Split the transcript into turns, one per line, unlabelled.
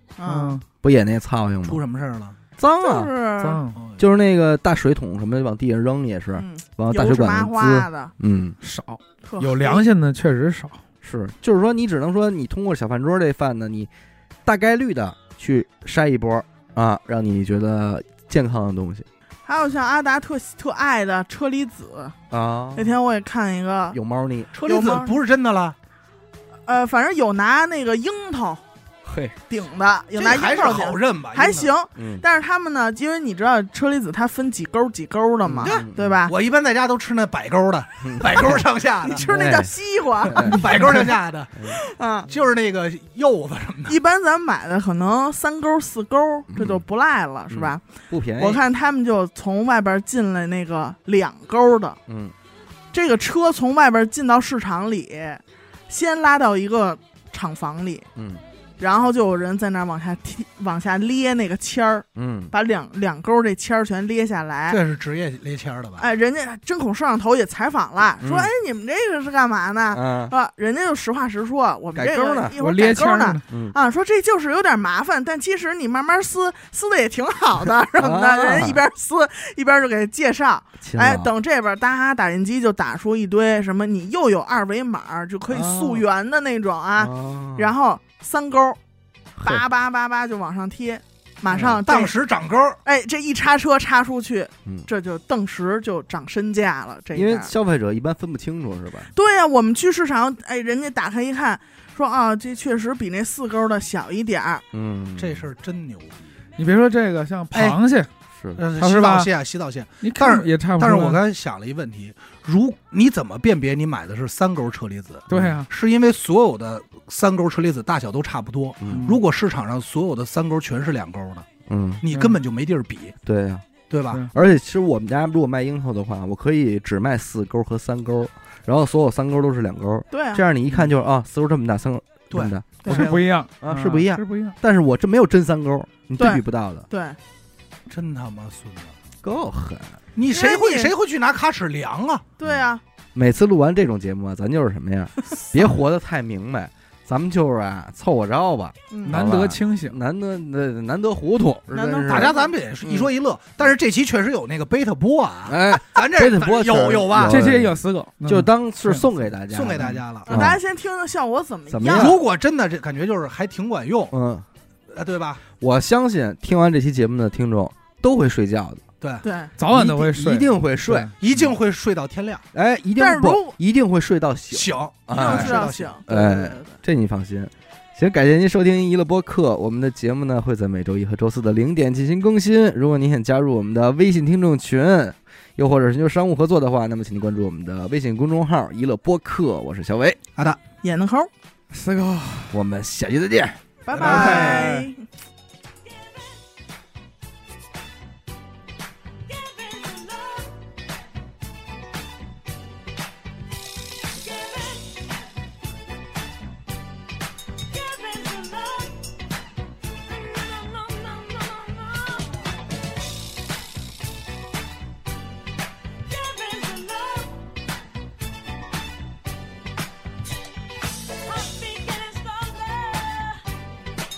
啊
嗯，，
不也那操性
出
吗？
什么事儿了？
脏
就
啊，
是
脏
哦
就是那个大水桶什么的往地上扔也是，
嗯，
往啊大
油
水
是麻
管上滋，
花啊的，
嗯。
啊
少，
特
有
黑
良心的确实少，
是，就是说你只能说你通过小饭桌这饭呢，你大概率的去筛一波啊，让你觉得健康的东西
还有像阿达特喜特爱的车厘子，
啊
那天我也看一个，
有猫腻，
车厘子
有吗
不是真的了，
呃，反正有拿那个樱桃
嘿，
顶的，有
这
拿
还
樱
是
桃
好
顶，
认吧？
还
应该
行。。
嗯，
但是他们呢，因为你知道车厘子它分几勾几勾的嘛，
嗯
对 吧？
我一般在家都吃那百勾的
嗯，
百勾上下
你
的，
吃那叫西瓜，
哎
百勾上下的，
嗯，
就是那个柚子什么的。
一般咱买的可能三勾四勾，
嗯
这就不赖了，是吧？
哎
不便宜，
我看他们就从外边进来那个两勾的，
嗯，
这个车从外边进到市场里，先拉到一个厂房里，
嗯
然后就有人在那儿往下踢、往下咧那个签儿，
嗯，
把两两钩这签儿全咧下来。
这是职业猎签儿的吧？
哎，人家针孔摄像头也采访了，说：“
嗯
哎，你们这个是干嘛呢？”
啊
啊，人家就实话实说，我们
改
这
钩
个
呢
一会
我
儿
咧
改
签
钩
儿
呢，
呢，
嗯
啊，说这就是有点麻烦，但其实你慢慢撕，撕的也挺好的什么的。人一边撕一边就给介绍，
亲
哎，
了
等这边哒哈打印机就打出一堆什么，你又有二维码就可以溯
哦
源的那种啊，
哦
然后三勾，
嘿
叭叭叭叭就往上贴，马上这
当时长钩儿，
哎这一插车插出去
嗯，
这就顿时就涨身价了。这一
因为
下
消费者一般分不清楚是吧？
对呀、我们去市场，哎，人家打开一看，说啊，这确实比那四勾的小一点儿。
嗯，
这事儿真牛逼。
你别说这个，像螃蟹，
是
呃
他
洗
是吧
澡蟹，洗澡蟹。
你看
但是
也差不多。
但是我刚才想了一问题，如你怎么辨别你买的是三钩车厘子？
对啊，
是因为所有的三钩车厘子大小都差不多。
嗯
如果市场上所有的三钩全是两钩的，
嗯，
你根本就没地儿比，
对呀、
对吧？
嗯
而且其实我们家如果卖樱桃的话，我可以只卖四勾和三勾，然后所有三勾都是两勾，
对啊
这，样你一看就是啊，四勾这么大，三勾这么大，
对
是不一样嗯
啊是不一样
是不一样。
但是我这没有真三勾，你对
对
比不到的，
对，
真他妈孙子！
够狠。
你谁
因为
会
你
谁会去拿卡尺量啊？
对啊，
每次录完这种节目啊，咱就是什么呀？别活得太明白，咱们就是啊，凑合着吧，
嗯，
难得清醒，
难得那难得糊涂，
难得
真是嗯
大家咱们也是一说一乐，但是这期确实有那个贝塔波啊，
哎，
咱这
贝塔波
有有吧
有？
这些有死狗，
就
嗯
当是送给大家，
送给大。家了。
让大家先听听效果怎么
怎么样
如果真的这感觉就是还挺管用，
嗯，
呃，对吧？
我相信听完这期节目的听众都会睡觉的，
对，嗯
早晚都会
一
睡，
定一定会睡，
一定会睡到天亮，
哎，一定
但是如
不一定会睡到醒，
醒，
哎
一定嗯是啊
睡到
要
醒
醒。对
哎
对对对对
这你放心。行，感谢您收听娱乐播客。我们的节目呢会在每周一和周四的零点进行更新。如果您想加入我们的微信听众群，又或者是寻求商务合作的话，那么请您关注我们的微信公众号“娱乐播客”。我是小伟，
眼能抠，
死狗。
我们下期再见。
拜
拜拜
拜。